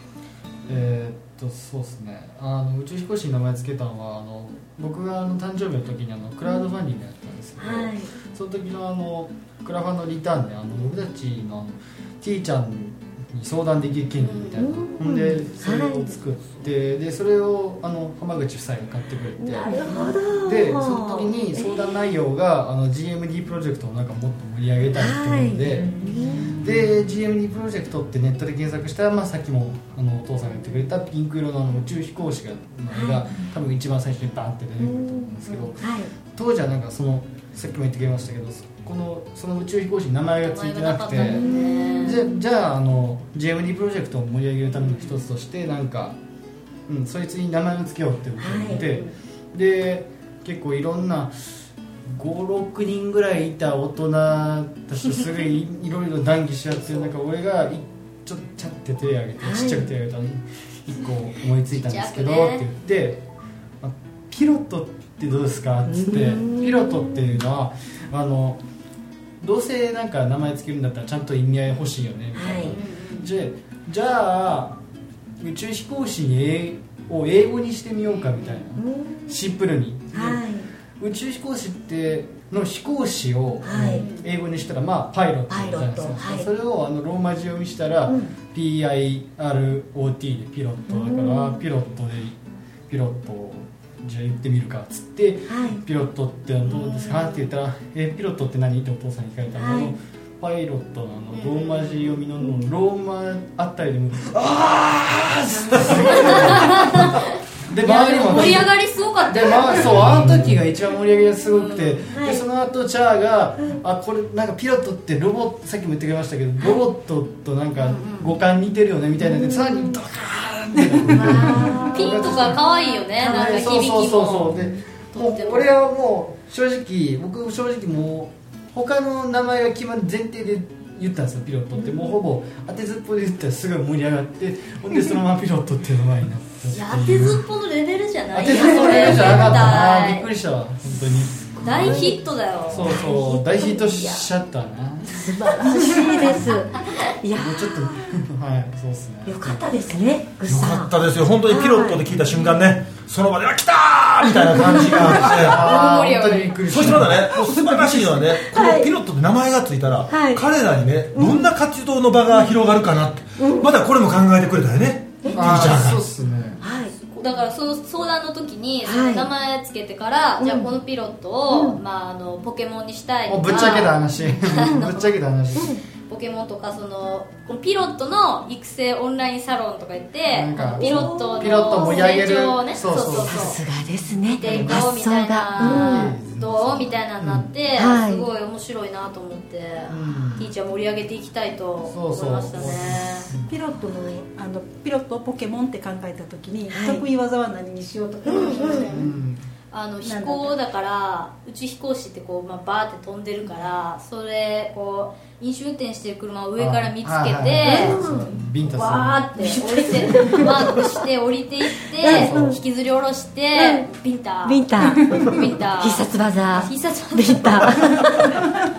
えーっとそうですねあの宇宙飛行士に名前つけたのはあの僕があの誕生日の時にあのクラウドファンディングやったんですけど、はいその時のあのクラファンのリターンであの僕たちのあの T ちゃんに相談できる権利みたいな、うんん、でそれを作って、でそれをあの浜口夫妻が買ってくれてなるほどでその時に相談内容が、あの GMD プロジェクトをなんかもっと盛り上げたいっていうので、で GMD プロジェクトってネットで検索したら、まあ、さっきもあのお父さんが言ってくれたピンク色のあの宇宙飛行士がの絵が多分一番最初にバーンって出てくると思うんですけど、はい当時はなんかそのさっきも言ってくれましたけどそこのその宇宙飛行士に名前がついてなくて。じゃじゃああの GMD プロジェクトを盛り上げるための一つとしてなんか、うん、そいつに名前を付けようってことになって、で結構いろんな56人ぐらいいた大人たちとすごいいろいろ談義し合ってる中俺がいちょっとちゃって手を挙げて、はいちっちゃく手を挙げたのに1個思いついたんですけど、ちっちゃくねって言って、まあピロットってどうですかっつってピロットっていうのはあのどうせなんか名前つけるんだったらちゃんと意味合い欲しいよねみたいな、はいでじゃあ宇宙飛行士に英を英語にしてみようかみたいなシンプルに、は宇宙飛行士っての飛行士をはい英語にしたら、まあパイロットじゃないですか、パイロットはいそれをあのローマ字読みしたら、うん PIROT でピロットだから、ピロットでピロットをじゃあ言ってみるかっつって、はいピロットってどうですかって言ったら「えピロットって何?」ってお父さんに聞かれたの、はいパイロットのあのローマ字読みののローマあたりでも「ああ!」で周りも盛り上がりすごかったでまあそうあの時が一番盛り上げがすごくて、でその後チャーが、あこれなんかピロットってロボットさっきも言ってくれましたけど、ロボットとなんか五感似てるよねみたいなでさらにドカーンってピンとか可愛いよ ねなんか響そうきそうもそうそうでもとってうも俺はもう正直僕正直もう他の名前が決まる前提で言ったんですよピロットって、もうほぼ当てずっぽで言ったらすごい盛り上がってほんでそのままピロットっていう名前になったっていやいう当てずっぽのレベルじゃな当いてずっぽでじゃなかったなびっく絶りしたわ本当に対大ヒットだよそうそう大ヒットしちゃったなも素晴らしいですいやうちょっとはいそうですねよかったですねぐっよさかんったですよ本当にピロットで聞いた瞬間ねその場で「あ来たー!」みたいな感じがあ大盛り上ーがり本当にびっくりしてしたそしてまたねもう素晴らしいのはねこはいのピロットって名前がついたら、はい彼らにねどんな活動の場が広がるかなって、まだこれも考えてくれたよね、ゆりちゃんあーそうっがすねはいだからそう相談の時にはい名前つけてから、じゃあこのピロットを、まあ、あのポケモンにしたいもとうかぶっちゃけた話ぶっちゃけた話ポケモンとかそのこのピロットの育成オンラインサロンとか言ってなんかピロットのピロットを盛り上げる成長をねそうそうさすがですねで行こう発みた想いが、な、どうみたいなのになって、はいすごい面白いなと思って、んティーチャー盛り上げていきたいと思いましたねそうそピロットのあのピロットをポケモンって考えた時に、はい得意技は何にしようとか思いましたよね、うんあの飛行だからうち飛行士ってこう、まあ、バーって飛んでるからそれこう飲酒運転してる車を上から見つけあはいてはいそうビンタするわーって降りてマークして降りていってうん引きずり下ろしてビンタビンタービンタ必殺技必殺ビ技ンター